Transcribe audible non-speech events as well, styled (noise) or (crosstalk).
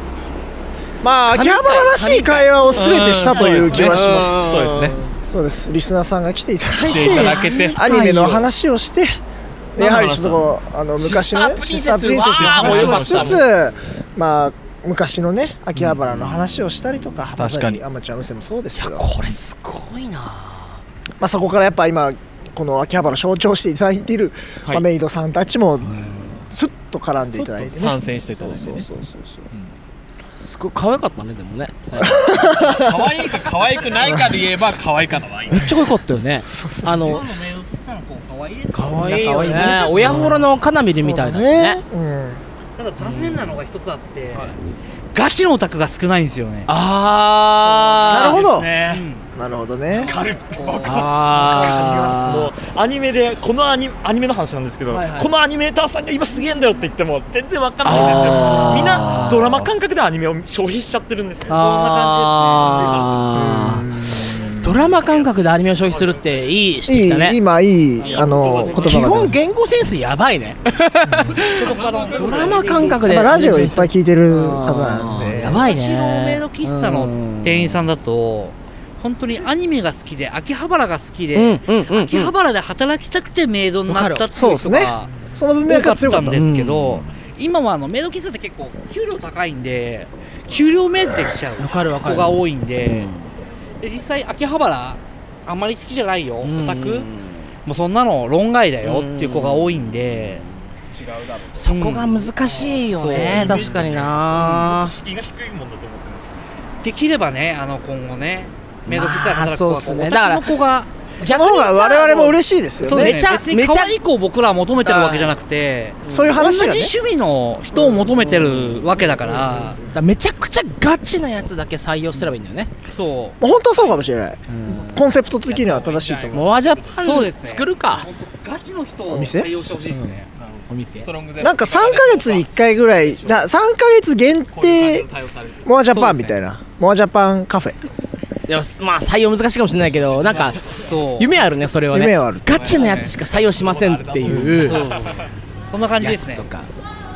まあ秋葉原らしい会話を全てしたという気はしますうんそうですねそうですリスナーさんが来ていただい来ていただけててアニメの話をしてはいやはりちょっとこうあの昔のねシシススタターーププリリンンセセススの話をしつわつまあ昔のね秋葉原の話をしたりとかん確かにまさアマチュア無線もそうですけどこれすごいなまあ、そこからやっぱ今この秋葉原を象徴していただいている、まあ、メイドさんたちもスッと絡んでいただいて、ね、参戦してたそうそうそうそうそうすごい可愛かったねでもね最後可愛いか可愛くないかで言えば可愛いかなめっちゃ可愛かったよねあの可愛いよ可愛いねね親ホロのカナミルみたいだねただ残念なのが一つあって、ガチのオタクが少ないんですよねあなるほど、ねなるほどねわかりますもうアニメでこのアニアニメの話なんですけど、はいはいこのアニメーターさんが今すげえんだよって言っても全然わかんないんですよみんなドラマ感覚でアニメを消費しちゃってるんですよそんな感じですねあードドラマ感覚でアニメを消費するっていい指摘だねいい今いいあの言葉が基出ま本し言語センスやばいね (laughs) ドラマ感覚たでやっぱラジオいっぱい聞いてる方なんでやばいスシローメイねド喫茶の店員さんだと本当にアニメが好きで秋葉原が好きで、うんうんうんうん秋葉原で働きたくてメイドになったってそういうです人ねがその文多脈かがっ強かたっんたですけど、今はあのメイド喫茶って結構給料高いんで給料メイドできちゃうかる子が多いんで,、で実際秋葉原あんまり好きじゃないよオタクもうそんなの論外だよっていう子が多いんで、そこが難しいよね、そう確かにな敷居が低いもんだと思ってまできればねあの今後ねメイド喫茶で働く子まあそはこうっうすねオタクの子がその方が我々も嬉しいですよねそうめめちちゃゃめめちちゃゃ可愛い子を僕らは求めてるわけじゃなくて、そういう話がね同じ趣味の人を求めてるわけだから、だからめちゃくちゃガチなやつだけ採用すればいいんだよねそ本当はそうかもしれないコンセプト的には正しいと思うモアジャうそうですね作るかガチの人おを店採用してほしいですね、お店なんか3ヶ月に1回ぐらいじゃ3ヶ月限定モアジャパンみたいな、モアジャパンカフェでもまあ採用難しいかもしれないけどなんか夢あるねそれはね夢はあるガチなやつしか採用しませんっていうそうそんな感じですねやつとか